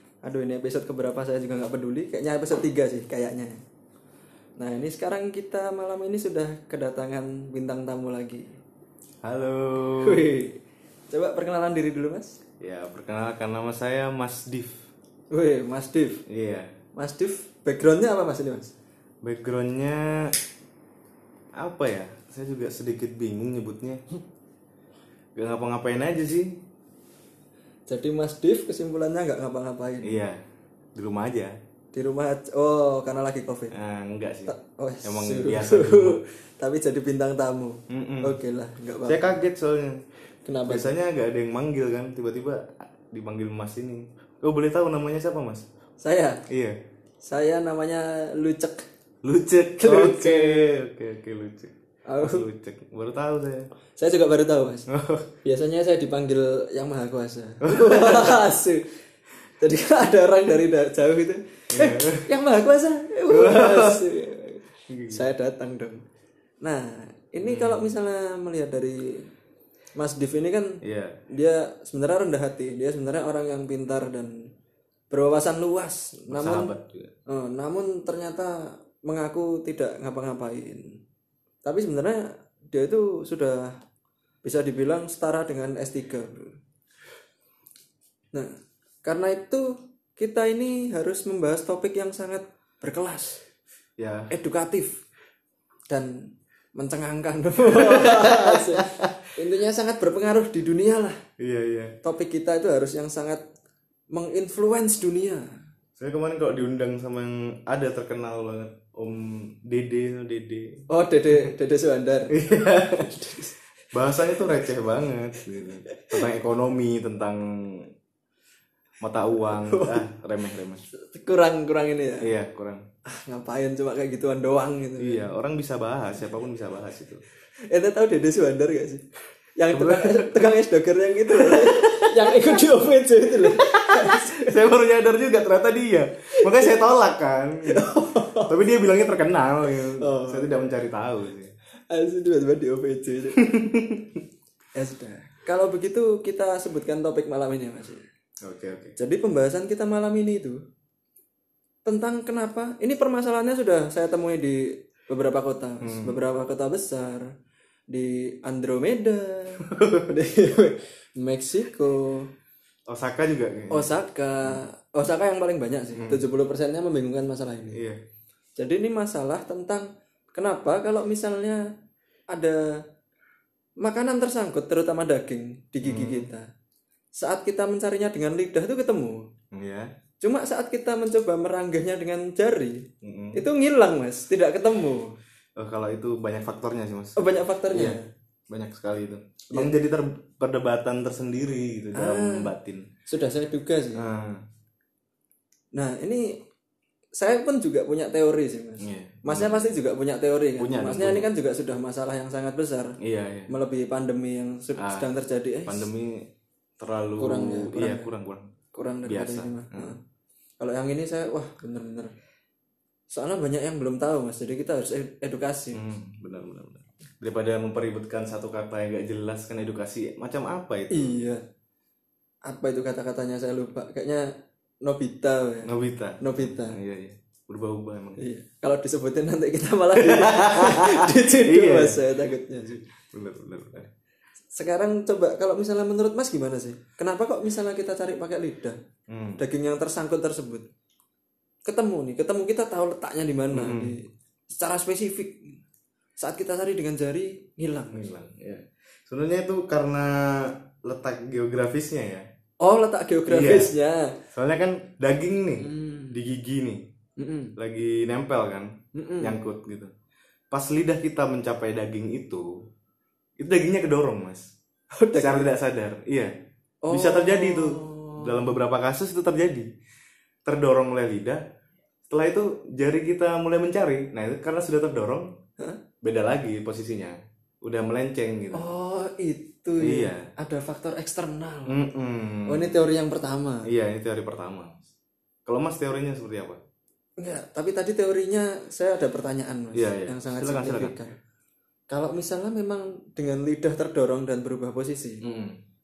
Aduh ini episode keberapa saya juga nggak peduli Kayaknya episode 3 sih, kayaknya Nah ini sekarang kita malam ini sudah kedatangan bintang tamu lagi Halo. Wih, coba perkenalan diri dulu mas Ya, perkenalkan nama saya Mas Div. Wih, Mas Div Iya. Mas Div, backgroundnya apa mas ini mas? Backgroundnya apa ya? Saya juga sedikit bingung nyebutnya. Gak ngapa-ngapain aja sih. Jadi Mas Div kesimpulannya nggak ngapa-ngapain Iya. Di rumah aja. Di rumah, aja- oh karena lagi covid Ah, enggak sih. Oh, Emang seru. biasa. Tapi jadi bintang tamu. Oke lah, nggak apa-apa. Saya kaget soalnya. Kenapa? Biasanya nggak ada yang manggil kan, tiba-tiba dipanggil Mas ini. Oh, boleh tahu namanya siapa, Mas? Saya, Iya. saya namanya Lucek. Lucek. Oke, oke, oke, Lucek. Oh. Mas Lucek. Baru tahu saya. Saya juga baru tahu mas. Biasanya saya dipanggil Yang Maha Kuasa. Wah, asu. Jadi kalau ada orang dari da- jauh itu, eh, Yang Maha Kuasa. Eh, wah, asu. saya datang dong. Nah, ini kalau misalnya melihat dari Mas Div ini kan Iya. dia sebenarnya rendah hati dia sebenarnya orang yang pintar dan berwawasan luas namun Sahabat juga. eh, namun ternyata mengaku tidak ngapa-ngapain tapi sebenarnya dia itu sudah bisa dibilang setara dengan S3 bro. nah karena itu kita ini harus membahas topik yang sangat berkelas Ya, edukatif dan mencengangkan intinya sangat berpengaruh di dunia lah Iya iya. topik kita itu harus yang sangat menginfluence dunia. Saya kemarin kalau diundang sama yang ada terkenal banget Om Dede itu Dede. Oh, Dede Dede Suandar. Bahasanya tuh receh banget gitu. Tentang ekonomi, tentang mata uang, ah remeh-remeh. kurang kurang ini ya. Iya, kurang. Ah, ngapain cuma kayak gituan doang gitu. Iya, orang bisa bahas, siapapun bisa bahas itu. Ente tahu Dede Suandar gak sih? Yang tukang, tukang es doger yang itu loh. yang ikut di OVJ itu loh. saya baru nyadar juga ternyata dia. Makanya saya tolak kan. gitu. Tapi dia bilangnya terkenal gitu. Saya tidak mencari tahu sih. Asli Ah, tiba-tiba di OVJ. ya sudah. Kalau begitu kita sebutkan topik malam ini Mas. Oke, oke. Jadi pembahasan kita malam ini itu tentang kenapa ini permasalahannya sudah saya temui di beberapa kota, beberapa kota besar di Andromeda, di Meksiko, Osaka juga kayaknya. Osaka. Osaka yang paling banyak sih. 70%-nya membingungkan masalah ini. Iya. Jadi ini masalah tentang kenapa kalau misalnya ada makanan tersangkut terutama daging di gigi kita. Saat kita mencarinya dengan lidah itu ketemu. Iya. Cuma saat kita mencoba meranggahnya dengan jari, Mm-mm. itu ngilang mas, tidak ketemu. Oh, kalau itu banyak faktornya sih, Mas. Oh, Iya. banyak faktornya. banyak sekali itu emang jadi ter- perdebatan tersendiri gitu Ah. dalam batin Sudah saya duga sih. nah Nah ini saya pun juga punya teori sih mas. iya Masnya pasti juga punya teori kan. Punya, Masnya ini kan juga sudah masalah yang sangat besar iya, iya. melebihi pandemi yang sed- sedang terjadi. Eh, Ah, pandemi terlalu Kurang ya, kurang iya kurang kurang Ah, kurang dari Biasa. Hmm. ini mah. Nah, Kalau yang ini saya wah bener-bener. Soalnya banyak yang belum tahu mas, jadi kita harus ed- edukasi. hmm, benar benar benar. daripada mempeributkan satu kata yang gak jelas kan edukasi macam apa itu Iya. Apa itu kata-katanya saya lupa. Kayaknya Nobita ya. Nobita Nobita. iya iya berubah-ubah emang Iya. Kalau disebutin nanti kita malah di, diciduk, Iya. mas saya takutnya sih. benar benar benar Sekarang coba kalau misalnya menurut Mas gimana sih? Kenapa kok misalnya kita cari pakai lidah hmm. daging yang tersangkut tersebut? Ketemu nih, ketemu kita tahu letaknya di mana Hmm. di secara spesifik. Saat kita cari dengan jari hilang. hilang ya sebenarnya itu karena letak geografisnya ya Oh, letak geografisnya. soalnya kan daging nih Hmm. di gigi nih Mm-mm. lagi nempel kan Mm-mm. nyangkut gitu. Pas lidah kita mencapai daging itu, itu dagingnya kedorong mas. Oh, Secara tidak sadar, iya. Bisa terjadi itu Oh. dalam beberapa kasus itu terjadi. Terdorong oleh lidah. Setelah itu jari kita mulai mencari. Nah itu karena sudah terdorong, Hah? beda lagi posisinya. Udah melenceng gitu. Oh, itu ya. Iya. Hmm. Ada faktor eksternal. Mm-mm. Oh, ini teori yang pertama. Iya ini teori pertama. Kalau mas teorinya seperti apa? Enggak, tapi tadi teorinya saya ada pertanyaan mas Iya, iya. yang sangat Silakan, signifikan. Kalau misalnya memang dengan lidah terdorong dan berubah posisi,